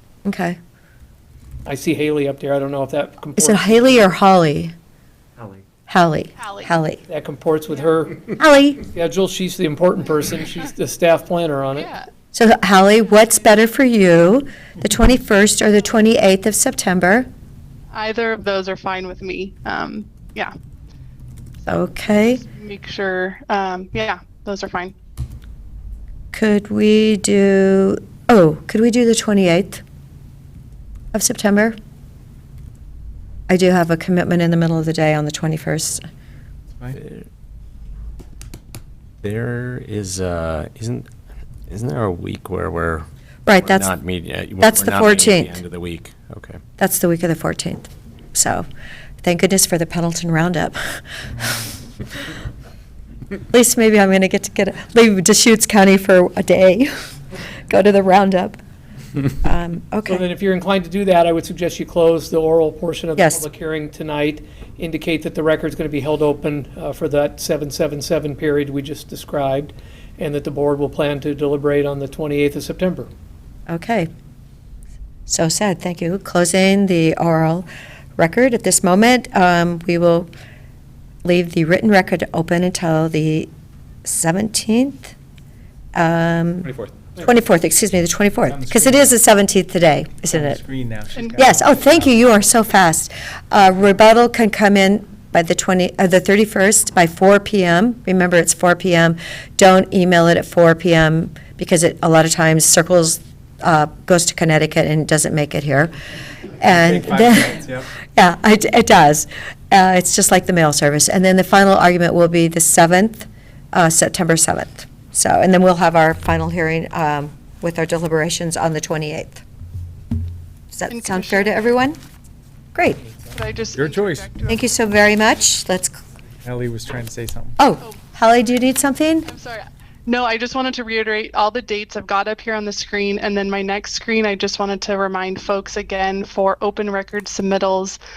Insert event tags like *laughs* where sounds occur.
Okay. I see Haley up there, I don't know if that Is it comports, Haley or Holly? Holly. Hallie. Hallie. Hallie. that comports with her Hallie. schedule, she's the important person, she's the staff planner on it. Yeah, So Hallie, what's better for you, the 21st or the 28th of September? either of those are fine with me. Um, yeah, Okay, make sure. Um, yeah, those are fine. could we do, oh, could we do the 28th of September? I do have a commitment in the middle of the day on the 21st. There is, uh, isn't, isn't there a week where we're? Right, we're that's, Not meeting, uh, we're that's the not meeting at 14th. the end of the week, okay. that's the week of the 14th. So, thank goodness for the Pendleton Roundup. At least maybe I'm going to get to get, leave Deschutes County for a day, go to the Roundup. Um, So then Okay, if you're inclined to do that, I would suggest you close the oral portion of the Yes. public hearing tonight, indicate that the record's going to be held open uh, for that 777 period we just described, and that the board will plan to deliberate on the 28th of September. okay. So said, thank you. Closing the oral record at this moment. Um, We will leave the written record open until the 17th, um, 24th. 24th, excuse me, the 24th, because it is the 17th today, isn't it? Screen now. she's And- got Yes, it. oh, thank you, you are so fast. Uh, Rebuttal can come in by the 20, uh, the 31st by 4 PM. Remember, it's 4 PM. Don't email it at 4 PM because it, a lot of times circles, uh, goes to Connecticut and doesn't make it here. And Take five then- *laughs* minutes, yep. yeah, it, it does. Uh, It's just like the mail service. And then the final argument will be the 7th, uh, September 7th. So, and then we'll have our final hearing um, with our deliberations on the 28th. Does that And sound fair to Commissioner- everyone? Great. Could I just Your choice. interject real- Thank you so very much. Let's, Ellie was trying to say something. oh, Holly, do you need something? I'm sorry. No, I just wanted to reiterate all the dates I've got up here on the screen. And then my next screen, I just wanted to remind folks again for open record submittals.